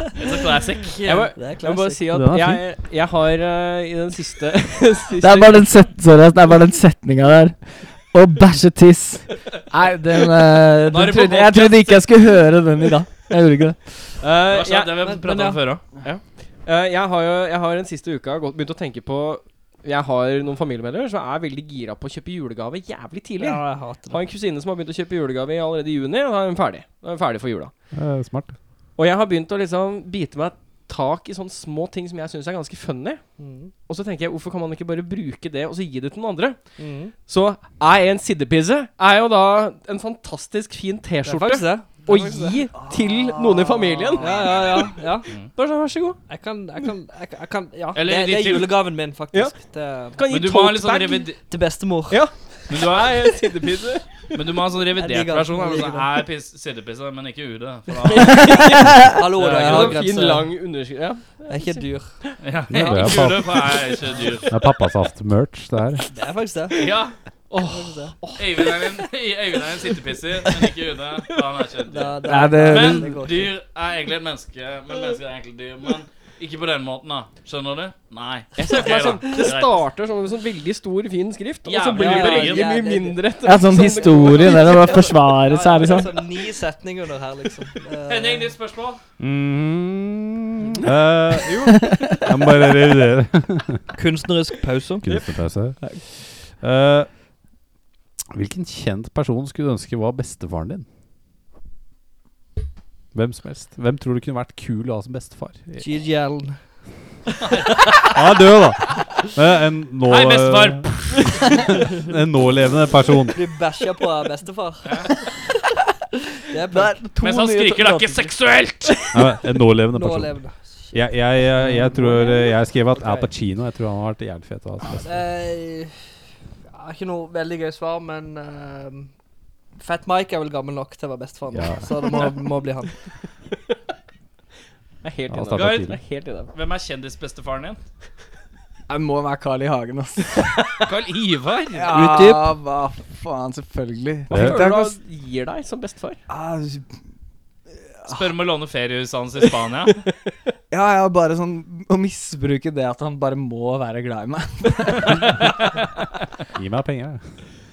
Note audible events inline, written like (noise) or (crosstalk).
Så classic. Jeg må- Det er jeg må bare classic si at Den er jeg, jeg har eh, i den siste, (laughs) siste Det er bare den, set sorry, ass, det er bare den setninga der. Å bæsje tiss. Nei, den, eh, Da er den det på trodde, Jeg trodde ikke jeg skulle høre den i dag. Jeg gjorde ikke det. Eh, Det har jeg, vi men- pratet men ja. om før òg. eh, jeg har jo Jeg har den siste uka gått, begynt å tenke på Jeg har noen familiemedlemmer som er veldig gira på å kjøpe julegave jævlig tidlig. Ja, jeg hater det Har en kusine som har begynt å kjøpe julegave allerede i juni. Og da er hun ferdig. Da er hun ferdig for jula. Eh, Smart. Og jeg har begynt å liksom bite meg tak i sånne små ting som jeg syns er ganske funny. Mhm. Og så tenker jeg, hvorfor kan man ikke bare bruke det og så gi det til noen andre? Mhm. Så er en siddepisse er jo da en fantastisk fin Det er T-skjorte faktisk det Ah. å gi til noen i familien. Ja, ja, ja, ja. Bare sånn, vær så god. Jeg kan, jeg kan, jeg kan, jeg kan Ja, Eller det, det litt er til. julegaven min Ja. faktisk til, Kan Men gi du må ha litt sånn tote bag revid- til bestemor Ja. Men du har Nei, en siddepisse. Men du må ha en sånn Jeg revidert digger det. versjon. Altså, Jeg digger er piss- sidepisse, men ikke UD. For da, Hallo, Det er da ikke jeg har En fin, grenser lang underskrift. Ja. Jeg er ikke dyr ja, Ja, det er ikke faen. UD, for jeg er ikke dyr. Det er pappasaft-merch, det her. Det er faktisk det Ja, Det Øyvind er en, Øyvind er en sittepisser, men ikke UD. For han er ikke dyr. Da- da- Nei, det- Men det går ikke. dyr er egentlig et menneske. Men mennesker er egentlig dyr. Men ikke på den måten, da. Skjønner du? Nei. Ok, Det, er da. sånn, det Greit. starter som en sånn veldig stor, fin skrift, og så Jævlig blir det mye veldig penger. mye mindre etter Det er sånn som det går. historie der det bare forsvarer seg, det er liksom. sånn ni setninger under her, liksom. Eh, Henning, ditt spørsmål? Mm. Eh, jo. Jeg må bare revidere. Kunstnerisk pause. Kunstnerpause. Eh, hvilken kjent person skulle du ønske var bestefaren din? Hvem som helst. Hvem tror du kunne vært kul å ha som bestefar? Gigi Allen. Han er død, da! Eh, en nå, Hei, bestefar! (laughs) En nålevende person. Blir bæsja på av bestefar. (laughs) Det er Det er punk. to Mens han nye skriker, det er ikke seksuelt! Ja, en nålevende Nå person. levende. Shit. Jeg, jeg, jeg, jeg tror eh, jeg skrev at Al Ok. Pacino Jeg tror han har vært jævlig fet. å ha som bestefar. Eh, Jeg har ikke noe veldig gøy svar, men eh, Fat Mike er vel gammel nok til å være bestefar nå, Ja. så det må, må (laughs) bli han. Jeg er helt Han enig. startet Guard. tidlig. Jeg er helt enig. Hvem er kjendisbestefaren din? Jeg må være Carl I. Hagen, ass. Carl Ivar? Utdyp. Utdyp. hva faen, selvfølgelig. Hva Det- føler du han gir deg som bestefar? Ah, Spør om å låne feriehuset hans i Spania. Ja, jeg er bare sånn Å misbruke det at han bare må være glad i meg. Gi meg penger. jeg.